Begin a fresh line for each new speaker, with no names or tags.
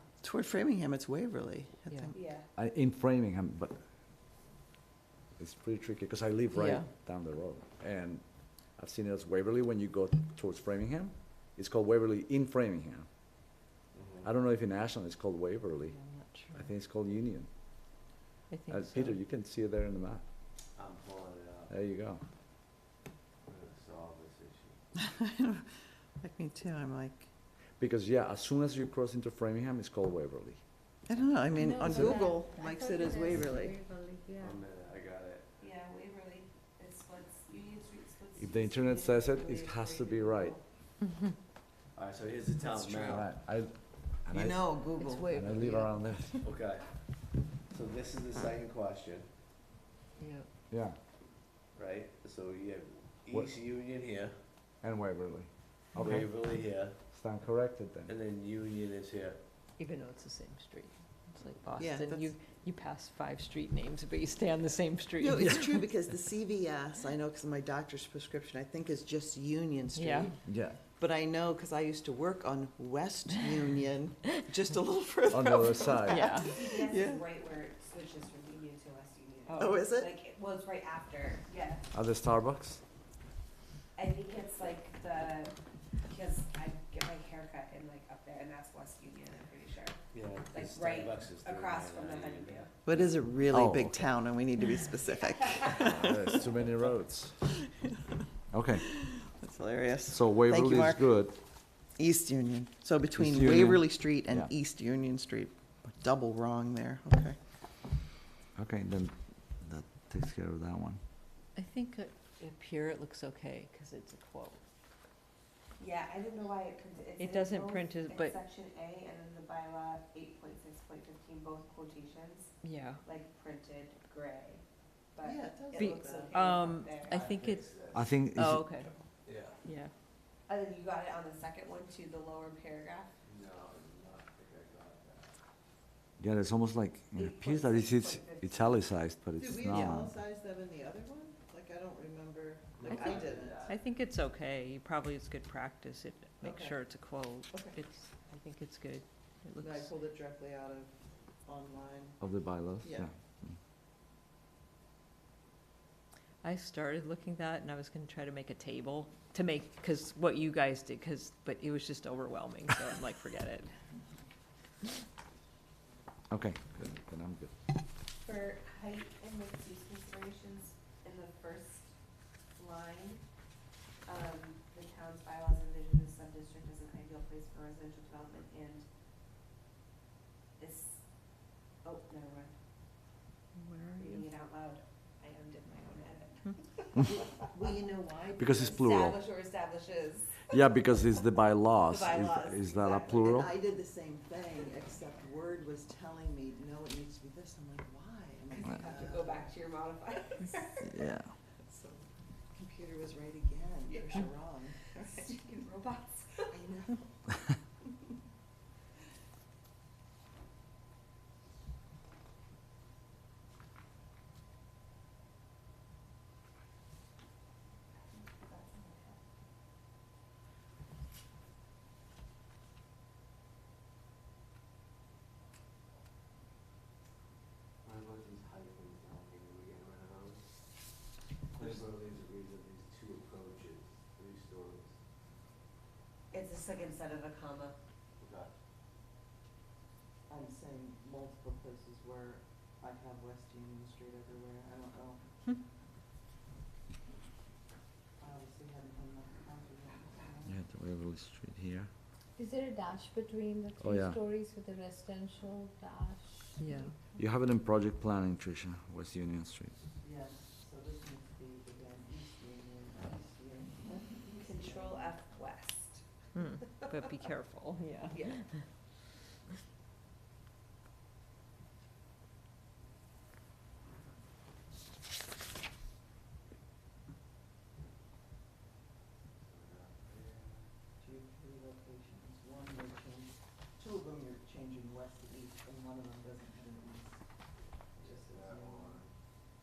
toward Framingham, it's Waverly, I
Yeah.
think.
Yeah.
I, in Framingham, but it's pretty tricky, because I live right
Yeah.
down the road. And I've seen it as Waverly, when you go towards Framingham, it's called Waverly in Framingham. I don't know if in Ashland it's called Waverly.
I'm not sure.
I think it's called Union.
I
Uh,
think so.
Peter, you can see it there in the map.
I'm pulling it up,
There you go.
I'm gonna solve this issue.
Like me too, I'm like,
Because, yeah, as soon as you cross into Framingham, it's called Waverly.
I don't know, I mean,
No,
on
it's
Google,
not. I
Mike
thought
said it's
was
Waverly.
Waverly, yeah.
Um,
One minute, I got it.
Yeah, Waverly, it's what's, Union Street's what's.
If the internet says it, it has to be right.
Alright, so here's the town
It's true.
map,
Right, I, and
You
I,
know,
It's
Google.
and I
Waverly,
live
yeah.
around there.
okay. So this is the second question,
Yeah.
Yeah,
right? So you have
What-
East Union here,
and Waverly. Okay,
Waverly here,
stand corrected then.
and then Union is here.
Even though it's the same street. It's like
Yeah,
Boston, you, you pass five street names, but you stay on the same street.
No, it's true, because the CVS, I know, because my doctor's prescription, I think is just Union Street.
Yeah.
Yeah,
But I know, because I used to work on West Union, just a little further.
on the
over.
other side.
Yeah.
CVS
Yeah.
is right where it switches from Union to West Union.
Oh.
Oh, is it?
Like, it well, it's right after, yeah.
At the Starbucks?
I think it's like the, because I get my hair cut and like up there, and that's West Union, I'm pretty sure.
Yeah.
Like
because
right
Starbucks is doing
across
that
from the
on Union.
Honeydale.
But it is a really
Oh,
big
okay.
town, and we need to be specific.
There's Uh, too many roads. Okay,
That's hilarious.
so Waverly is
Mark.
good.
East Union, so
East
between
Union.
Waverly Street and
Yeah.
East Union Street. Double wrong there, okay.
Okay, then that takes care of that one.
I think up up here it looks okay, because it's a quote.
Yeah, I didn't know why it printed, it's.
It
in
doesn't
both-
print it,
it's
but-
Section A and then the bylaw eight point six point fifteen, both quotations,
Yeah.
like printed gray, but
Yeah, it does
it
Be-
looks okay
um,
up there.
I think it's,
fixed
I think, if
oh,
you-
okay,
it. Yeah,
yeah.
And Oh, then you got it on the second one too, the lower paragraph.
no, I don't think I got that.
yeah, it's almost like, it appears that it's- it's italicized, but it's not.
them in the other one? Like, I don't remember,
Like, I I think it's okay. You Probably it's good practice if, make
Okay.
sure it's a quote.
Okay.
It's, I think it's good. It looks,
pulled it directly out of online.
Of the bylaws,
Yeah.
yeah.
I started looking that and I was gonna try to make a table to make, because what you guys did, because, but it was just overwhelming, so I'm like, forget it.
Okay, good, then I'm good.
For height and mixed use considerations in the first line, um, the town's bylaws envision the sub-district as an ideal place for residential development and this, oh, never mind,
Where
I'm
are
reading
you?
it out loud. I undid my own edit.
Well, you know why?
Because it's plural.
Establish or establishes.
Yeah, because it's the bylaws.
The
Is-
bylaws,
Is that a
exactly.
plural?
And I did the same thing, except Word was telling me, no, it needs to be this. I'm like, why? I'm
You
like,
have to
uh,
go back to your modifier.
Yeah.
so Computer was right again, for
Yeah.
wrong.
Stupid robots.
I know.
What about these height things down here, are we getting rid of those? Clearly, there's a reason these two approaches, three stories.
It's the second set of a comma.
Okay.
I'm saying multiple places where I have West Union Street everywhere, I don't know.
Hmm.
I obviously haven't done enough counting yet, so-
Yeah, the Waverly Street here.
Is there a dash between the
Oh,
three
yeah.
stories with the residential dash?
Yeah.
You have it in project planning, Tricia, West Union Street.
Yes, so this needs to be again, East Union, West Union.
Control F west.
Hmm, But be careful, yeah.
Yeah.
Two, three locations, one you're changing, two of them you're changing west to east, and one of them doesn't have an east. It Just says
That
no.
one.